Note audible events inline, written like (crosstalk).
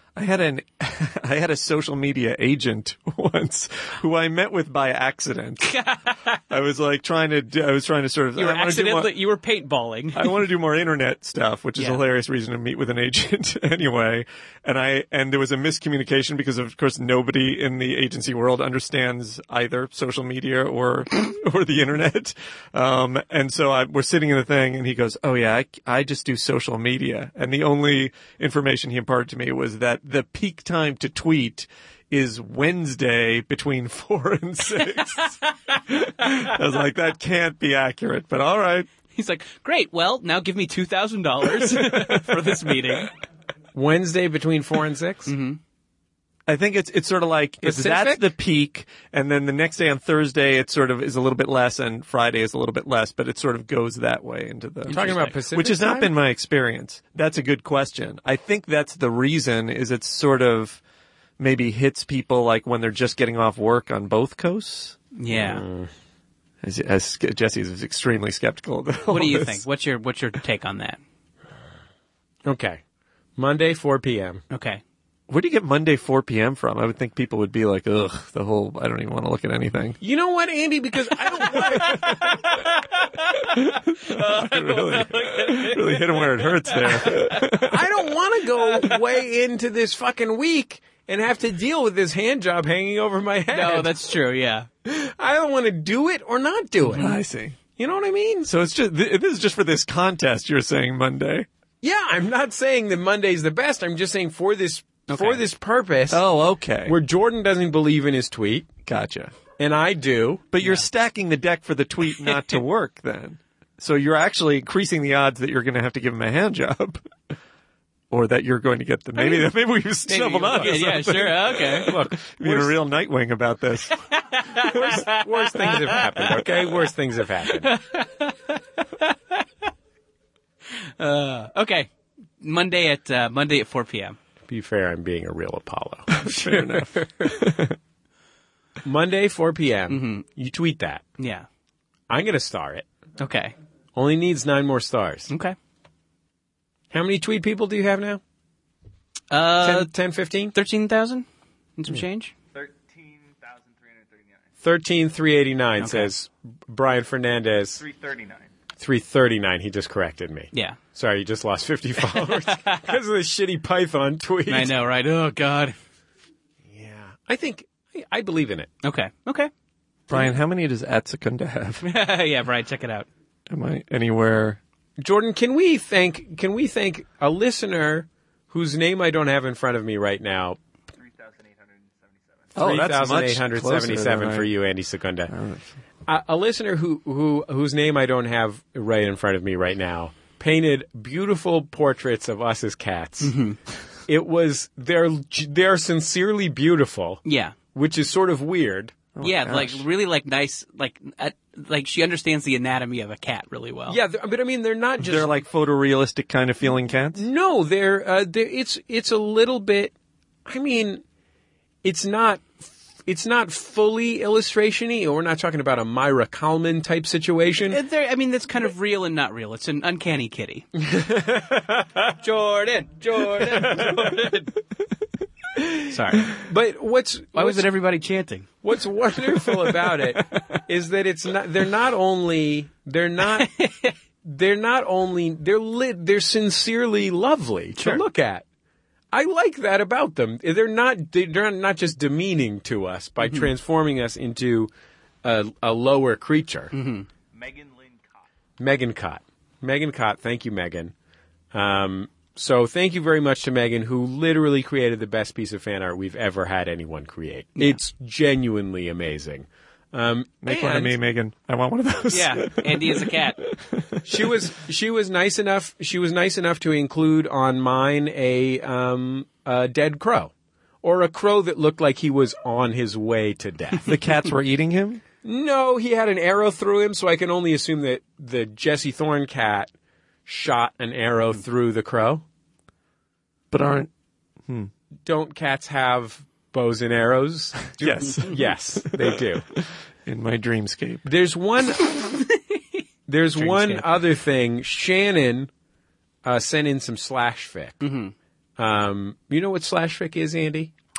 I had an (laughs) I had a social media agent (laughs) once who I met with (laughs) by accident. I was like trying to do, I was trying to sort of You were I wanna do more- accidentally you were paintballing. (laughs) I want to do more internet stuff, which is Yeah. a hilarious reason to meet with an agent (laughs) anyway. And I and there was a miscommunication because of course nobody in the agency world understands either social media or (laughs) or the internet. Um, and so I, we're sitting in the thing, and he goes, "Oh yeah, I, I just do social media." And the only information he imparted to me was that the peak time to tweet. Is Wednesday between (laughs) four and six. (laughs) I was like, that can't be accurate, but all right. He's like, "Great. Well, now give me two thousand dollars (laughs) for this meeting." Wednesday between 4 and (laughs) 6? Mm-hmm. I think it's it's sort of like if Pacific? that's the peak, and then the next day on Thursday it sort of is a little bit less, and Friday is a little bit less, but it sort of goes that way into the Talking about Pacific. which has not time? been my experience. That's a good question. I think that's the reason is it sort of maybe hits people like when they're just getting off work on both coasts. Yeah. As, as Jesse is extremely skeptical. Of all what do you this. think? What's your what's your take on that? Okay. Monday, 4 p.m. Okay. Where do you get Monday 4 p.m. from? I would think people would be like, ugh, the whole I don't even want to look at anything. (laughs) You know what, Andy? Because I don't want really, really hit him where it hurts there. I don't want to go way into this fucking week and have to deal with this hand job hanging over my head. No, Oh, that's true. Yeah. I don't want to do it or not do it. I see. You know what I mean? So it's just th- this is just for this contest. You're saying Monday. Yeah, I'm not saying that Monday's the best. I'm just saying for this for this purpose, Oh, okay. where Jordan doesn't believe in his tweet gotcha. and I do. But you're stacking the deck for the tweet not (laughs) to work then. So you're actually increasing the odds that you're going to have to give him a hand job, (laughs) or that you're going to get the maybe (laughs) maybe we've stumbled on. yeah, to yeah, something. sure. (laughs) Okay. Look, Being a real Nightwing about (laughs) this. worst, worst things have happened. Okay, worst things have happened. Okay. Monday at uh, Monday at 4 p.m. Be fair, I'm being a real (laughs) Apollo. Fair enough. Monday, 4 p.m. Mm-hmm. You tweet that. Yeah. I'm gonna star it. Okay. Only needs nine more stars. Okay. How many tweet people do you have now? Uh, 10, 10 15? 13,000 and some change. 13,339. 13389 says Brian Fernandez 339. 339. He just corrected me. Yeah. Sorry, you just lost 50 (laughs) followers because of this shitty Python tweet. I know, right? Oh, God. Yeah. I think I, I believe in it. Okay. Okay. (laughs) Brian, how many does At Secunda (laughs) have? yeah, Brian, check it out. Am I anywhere? Jordan, can we thank can we thank a listener whose name I don't have in front of me right now? 3,877. Oh, that's much closer 3,877 than I- for you, Andy Secunda. A, a listener who, who whose name I don't have right in front of me right now painted beautiful portraits of us as cats. Mm-hmm. It was they're they're sincerely beautiful, Yeah. which is sort of weird. Oh, yeah, gosh. like really like nice, like uh, like she understands the anatomy of a cat really well. Yeah, th- but I mean, they're not just they're like photorealistic kind of feeling cats. No, they're, uh, they're it's it's a little bit. I mean, it's not it's not fully illustrationy. We're not talking about a Myra Kalman type situation. Uh, they're- I mean, that's kind of real and not real. It's an uncanny kitty. (laughs) Jordan, Jordan, Jordan. Sorry, but what's Why what's, was it everybody chanting? what's wonderful about (laughs) it is that it's not. They're not only they're (laughs) not they're not only they're lit. They're sincerely lovely to look at. I like that about them. They're not they're not just demeaning to us by Mm-hmm. transforming us into a, a lower creature. Mm-hmm. Megan Lynn Cox. Megan Cott. Megan Cott. Thank you, Megan. Um, so thank you very much to Megan, who literally created the best piece of fan art we've ever had anyone create. It's genuinely amazing. Um, Make one of and me, Megan. I want one of those. (laughs) Yeah, Andy is a cat. she was she was nice enough. She was nice enough to include on mine a um, a dead crow, or a crow that looked like he was on his way to (laughs) death. the cats were eating him. No, he had an arrow through him, so I can only assume that the Jesse Thorn cat shot an arrow through the crow. But aren't Don't cats have bows and arrows? yes yes, they do. in my dreamscape. There's one. there's one other thing. Shannon uh, sent in some slash fic. Um, you know what slash fic is, Andy?